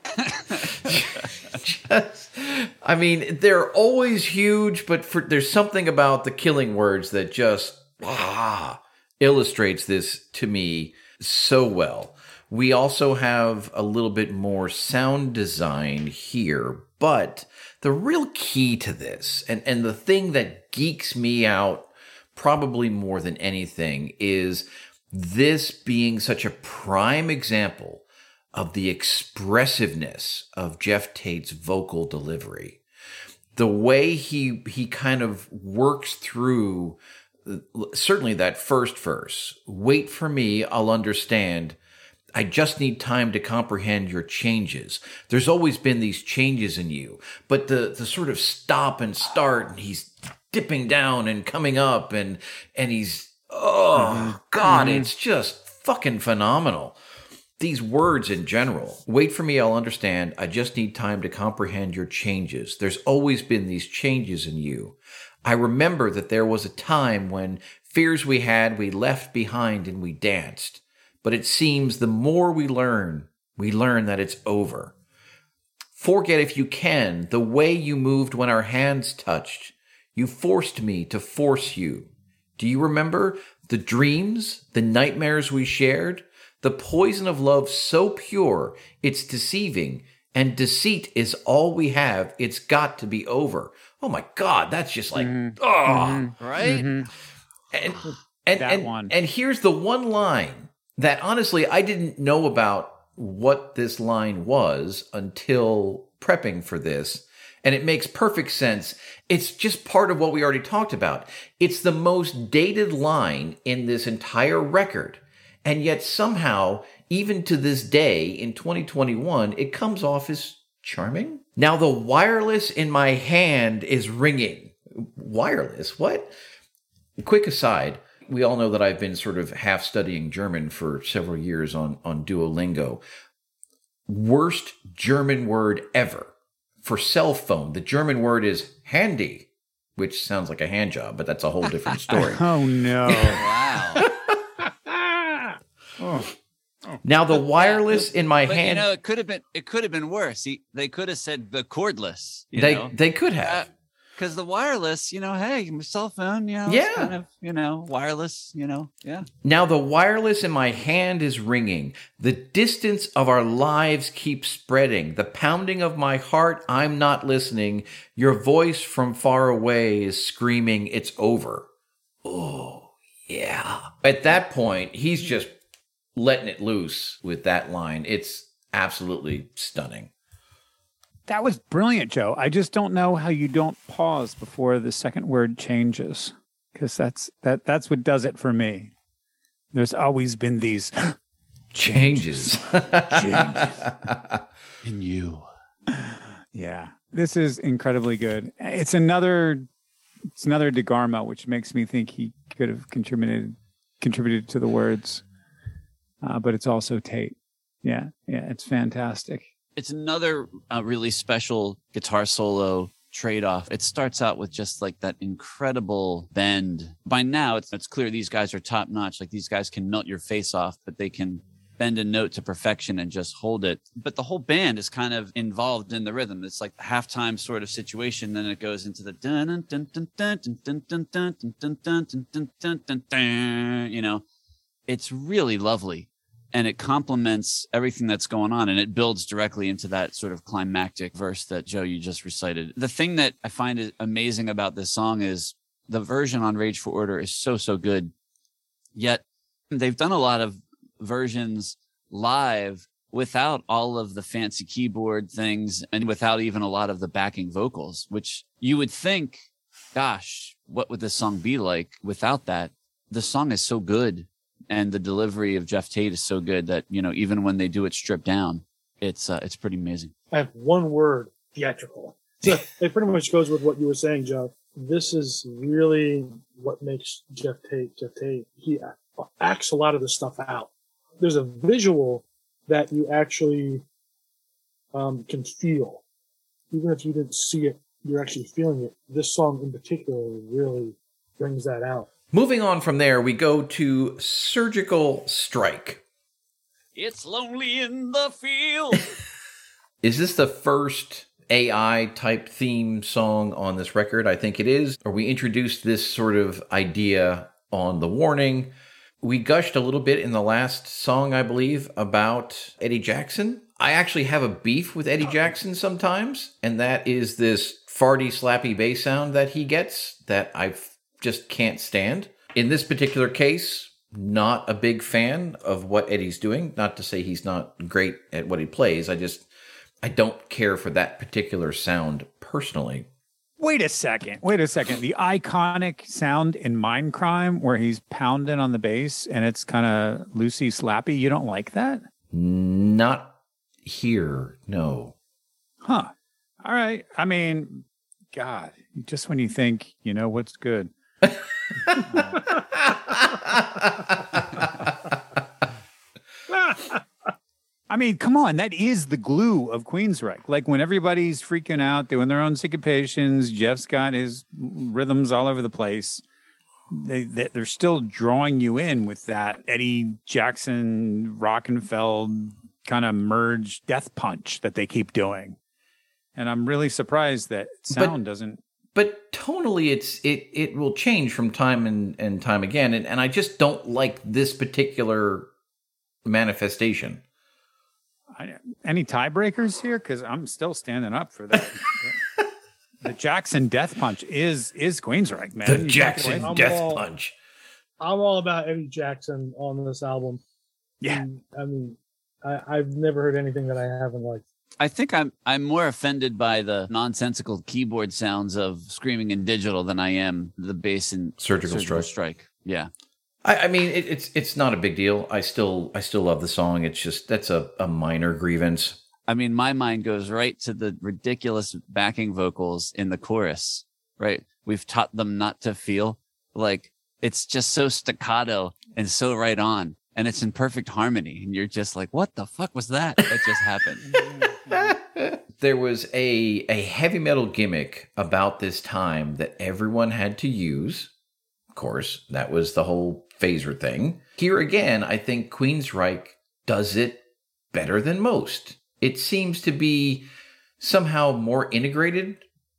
just, I mean, they're always huge, but for, there's something about the killing words that just ah, illustrates this to me so well. We also have a little bit more sound design here, but the real key to this, and, and the thing that geeks me out probably more than anything, is this being such a prime example of the expressiveness of Geoff Tate's vocal delivery. The way he he kind of works through certainly that first verse. Wait for me, I'll understand. I just need time to comprehend your changes. There's always been these changes in you, but the the sort of stop and start and he's dipping down and coming up and and he's oh mm-hmm. god, mm-hmm. it's just fucking phenomenal these words in general. Wait for me, I'll understand. I just need time to comprehend your changes. There's always been these changes in you. I remember that there was a time when fears we had, we left behind and we danced. But it seems the more we learn, we learn that it's over. Forget if you can the way you moved when our hands touched. You forced me to force you. Do you remember the dreams, the nightmares we shared? The poison of love so pure, it's deceiving, and deceit is all we have. It's got to be over. Oh my God, that's just like, oh, Right? Mm-hmm. and and That and, one. and here's the one line that honestly I didn't know about what this line was until prepping for this. And it makes perfect sense. It's just part of what we already talked about. It's the most dated line in this entire record. And yet somehow, even to this day in 2021, it comes off as charming. Now the wireless in my hand is ringing. Wireless? What? quick aside we all know that i've been sort of half studying german for several years on on duolingo worst german word ever for cell phone the german word is handy which sounds like a hand job but that's a whole different story Oh no. Wow. now the wireless in my But hand you know, it could have been it could have been worse. He, they could have said the cordless. You they know? they could have Uh, because the wireless, you know, hey, my cell phone, you know, Yeah. kind of, you know, wireless, you know, yeah. Now the wireless in my hand is ringing. The distance of our lives keeps spreading. The pounding of my heart, I'm not listening. Your voice from far away is screaming, it's over. Oh, yeah. At that point, he's just letting it loose with that line. It's absolutely stunning. That was brilliant, Joe. I just don't know how you don't pause before the second word changes because that's that that's what does it for me. There's always been these Changes. In you. Yeah. This is incredibly good. It's another it's another DeGarmo, which makes me think he could have contributed contributed to the words. Uh, but it's also Tate. Yeah, yeah, it's fantastic. It's another uh, really special guitar solo trade off. It starts out with just like that incredible bend. By now, it's, it's clear these guys are top notch. Like these guys can melt your face off, but they can bend a note to perfection and just hold it. But the whole band is kind of involved in the rhythm. It's like halftime sort of situation. Then it goes into the dun dun dun dun dun dun dun dun dun dun dun dun dun dun dun. You know, it's really lovely and it complements everything that's going on and it builds directly into that sort of climactic verse that Joe you just recited. The thing that I find amazing about this song is the version on Rage for Order is so so good. Yet they've done a lot of versions live without all of the fancy keyboard things and without even a lot of the backing vocals, which you would think, gosh, what would this song be like without that? The song is so good and the delivery of Geoff Tate is so good that you know even when they do it stripped down, it's uh, it's pretty amazing. I have one word: theatrical. So it pretty much goes with what you were saying, Joe. This is really what makes Geoff Tate Geoff Tate. He acts a lot of the stuff out. There's a visual that you actually um, can feel, even if you didn't see it. You're actually feeling it. This song in particular really brings that out. Moving on from there, we go to Surgical Strike. It's lonely in the field. Is this the first AI type theme song on this record? I think it is. Or we introduced this sort of idea on The Warning. We gushed a little bit in the last song, I believe, about Eddie Jackson. I actually have a beef with Eddie Jackson sometimes, and that is this farty, slappy bass sound that he gets that I just can't stand. In this particular case, not a big fan of what Eddie's doing. Not to say he's not great at what he plays. I just I don't care for that particular sound personally. Wait a second. Wait a second. The iconic sound in Mind Crime where he's pounding on the bass and it's kind of loosey slappy. You don't like that? Not here, no. Huh. All right. I mean, God, just when you think you know what's good. I mean, come on, that is the glue of Queensryche. Like when everybody's freaking out, doing their own syncopations, Geoff's got his rhythms all over the place. They, they they're still drawing you in with that Eddie Jackson Rockenfield kind of merge death punch that they keep doing. And I'm really surprised that sound doesn't But tonally it's it it will change from time and, and time again. And and I just don't like this particular manifestation. I, any tiebreakers here? Because I'm still standing up for that. the Jackson Death Punch is is Queensryche, man. The You Jackson get away- I'm Death all- Punch. I'm all about Eddie Jackson on this album. Yeah. And, I mean, I, I've never heard anything that I haven't liked. I think I'm I'm more offended by the nonsensical keyboard sounds of screaming in digital than I am the bass and Surgical, strike. strike. Yeah. I, I mean, it, it's it's not a big deal. I still I still love the song. It's just that's a, a minor grievance. I mean, my mind goes right to the ridiculous backing vocals in the chorus, right? We've taught them not to feel like it's just so staccato and so right on. And it's in perfect harmony. And you're just like, what the fuck was that? That just happened. there was a a heavy metal gimmick about this time that everyone had to use. Of course, that was the whole phaser thing. Here again, I think Queensryche does it better than most. It seems to be somehow more integrated